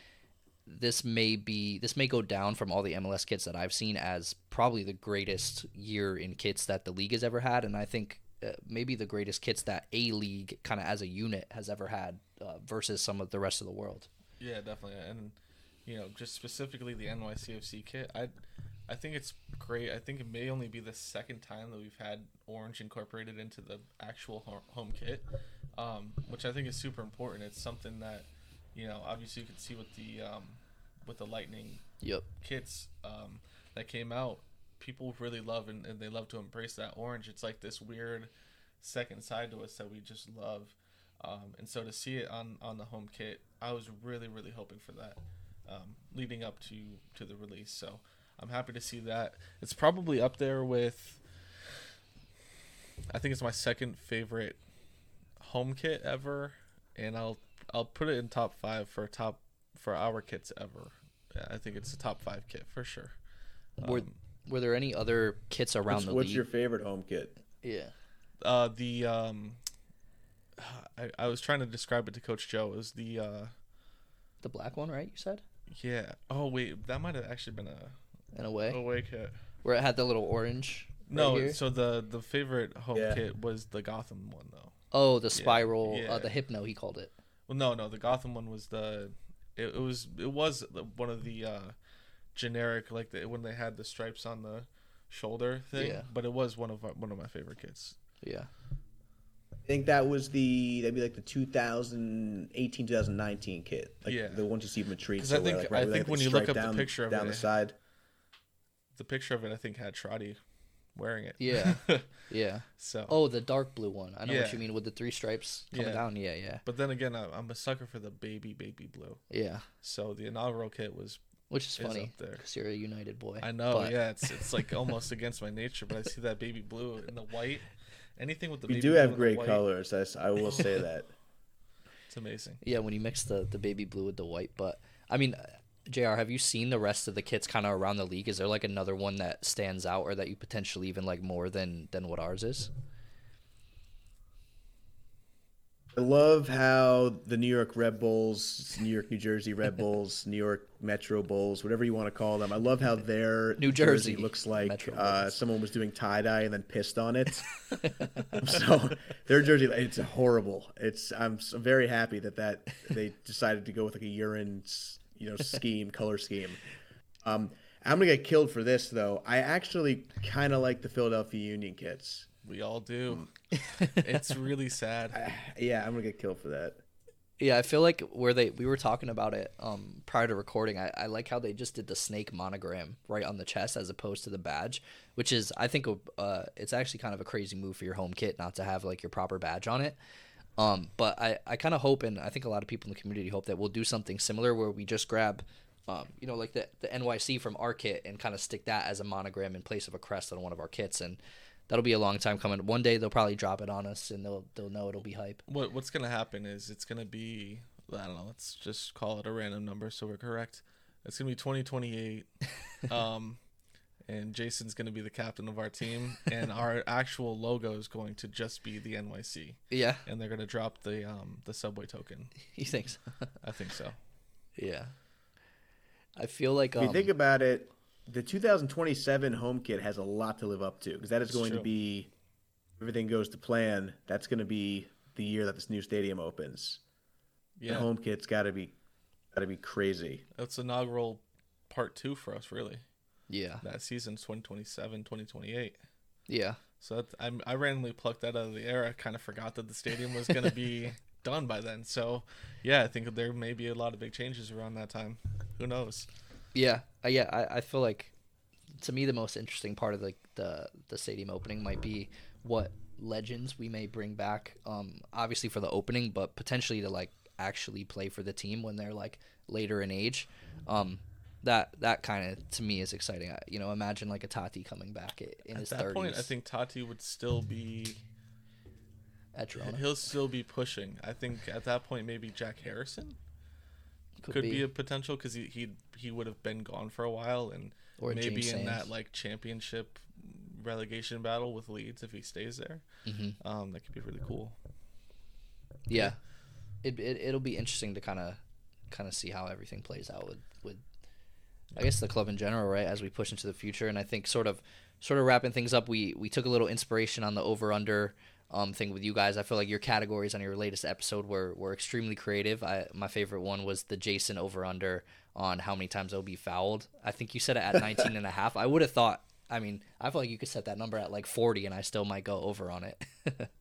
this may be this may go down from all the MLS kits that I've seen as probably the greatest year in kits that the league has ever had, and I think uh, maybe the greatest kits that a league kind of as a unit has ever had uh, versus some of the rest of the world. Yeah, definitely. And you know, just specifically the NYCFC kit, I I think it's great. I think it may only be the second time that we've had orange incorporated into the actual home kit, um, which I think is super important. It's something that you know, obviously you can see with the um, with the Lightning Yep. kits um, that came out, people really love and, and they love to embrace that orange. It's like this weird second side to us that we just love. Um, and so to see it on, on the home kit, I was really, really hoping for that um, leading up to, to the release. So I'm happy to see that. It's probably up there with, I think it's my second favorite home kit ever. And I'll I'll put it in top five for top for our kits ever. Yeah, I think it's a top five kit for sure. Were Um, were there any other kits around what's the what's league? your favorite home kit? yeah. uh, the um, I, I was trying to describe it to Coach Joe. It was the uh, The black one, right? You said yeah. Oh wait, that might have actually been a in a way away kit. where it had the little orange. right No, here. so the the favorite home Yeah. kit was the Gotham one though. Oh, the spiral, yeah. Uh, the hypno. He called it. Well, no, no, the Gotham one was the. It, it was it was one of the uh, generic like the, when they had the stripes on the shoulder thing. Yeah. But it was one of our, one of my favorite kits. Yeah. I think that was the that'd be like the 2018 2019 kit, like Yeah. the ones you see from Retreat. 'Cause I so where, think- like, right I think have when you look stripe up the picture of down it, the side, The picture of it, I think, had Trotty wearing it. Yeah. Yeah. so. Oh, the dark blue one. I know what you mean with the three stripes coming Yeah. down. Yeah, yeah, But then again, I, I'm a sucker for the baby baby blue. yeah. So the inaugural kit was. Which is Is funny there. because you're a United boy. I know, but- yeah, it's it's like almost against my nature, but I see that baby blue and the white. Anything with the we baby do blue have and great white, colors. I will say that. It's amazing. Yeah, when you mix the the baby blue with the white. But I mean, Jr. Have you seen the rest of the kits kind of around the league? Is there like another one that stands out, or that you potentially even like more than than what ours is? I love how the New York Red Bulls, New York, New Jersey Red Bulls, New York Metro Bulls, whatever you want to call them. I love how their New Jersey looks like uh, someone was doing tie dye and then pissed on it. so their jersey, it's horrible. It's I'm s- very happy that that they decided to go with like a urine, you know, scheme, color scheme. Um, I'm gonna get killed for this though. I actually kind of like the Philadelphia Union kits. We all do. Mm. it's really sad. Yeah, I'm gonna get killed for that. Yeah, I feel like where they we were talking about it um prior to recording. I, I like how they just did the snake monogram right on the chest as opposed to the badge, which is I think uh it's actually kind of a crazy move for your home kit not to have like your proper badge on it. Um, but I I kind of hope and I think a lot of people in the community hope that we'll do something similar where we just grab. Um, you know, like the the NYC from our kit, and kind of stick that as a monogram in place of a crest on one of our kits, and that'll be a long time coming. One day they'll probably drop it on us, and they'll they'll know it'll be hype. What what's gonna happen is it's gonna be I don't know. Let's just call it a random number so we're correct. It's gonna be 2028. um, and Jasson's gonna be the captain of our team, and our actual logo is going to just be the NYC, Yeah, and they're gonna drop the um the subway token. he thinks. I think so. Yeah. I feel like If um, you think about it, the 2027 home kit has a lot to live up to because that is It's going to true. be everything goes to plan. That's going to be the year that this new stadium opens. The Yeah, home kit's got to be got to be crazy. that's inaugural part two for us, really. Yeah, That season's 2027, 2028. yeah, So I, I randomly plucked that out of the air. I kind of forgot that the stadium was going to be done by then. So, yeah, I think there may be a lot of big changes around that time. Who knows? yeah, uh, yeah. I, I feel like to me the most interesting part of the, the the stadium opening might be what legends we may bring back. Um, obviously for the opening, but potentially to like actually play for the team when they're like later in age. Um, that that kind of to me is exciting. I, you know, imagine like a Tati coming back in At his that 30s point, I think Tati would still be. at Girona. He'll still be pushing. I think at that point, maybe Jack Harrison could, be. a potential because he he he would have been gone for a while, and Or maybe James in that like championship relegation battle with Leeds if he stays there. Mm-hmm. Um, that could be really cool. yeah it, it it'll be interesting to kind of kind of see how everything plays out with with I guess the club in general right as we push into the future. And I think sort of sort of wrapping things up we we took a little inspiration on the over under um thing with you guys. I feel like your categories on your latest episode were were extremely creative. I my favorite one was the Jasson over under on how many times they'll be fouled. I think you said it at 19 and a half. I would have thought I mean I feel like you could set that number at like 40 and I still might go over on it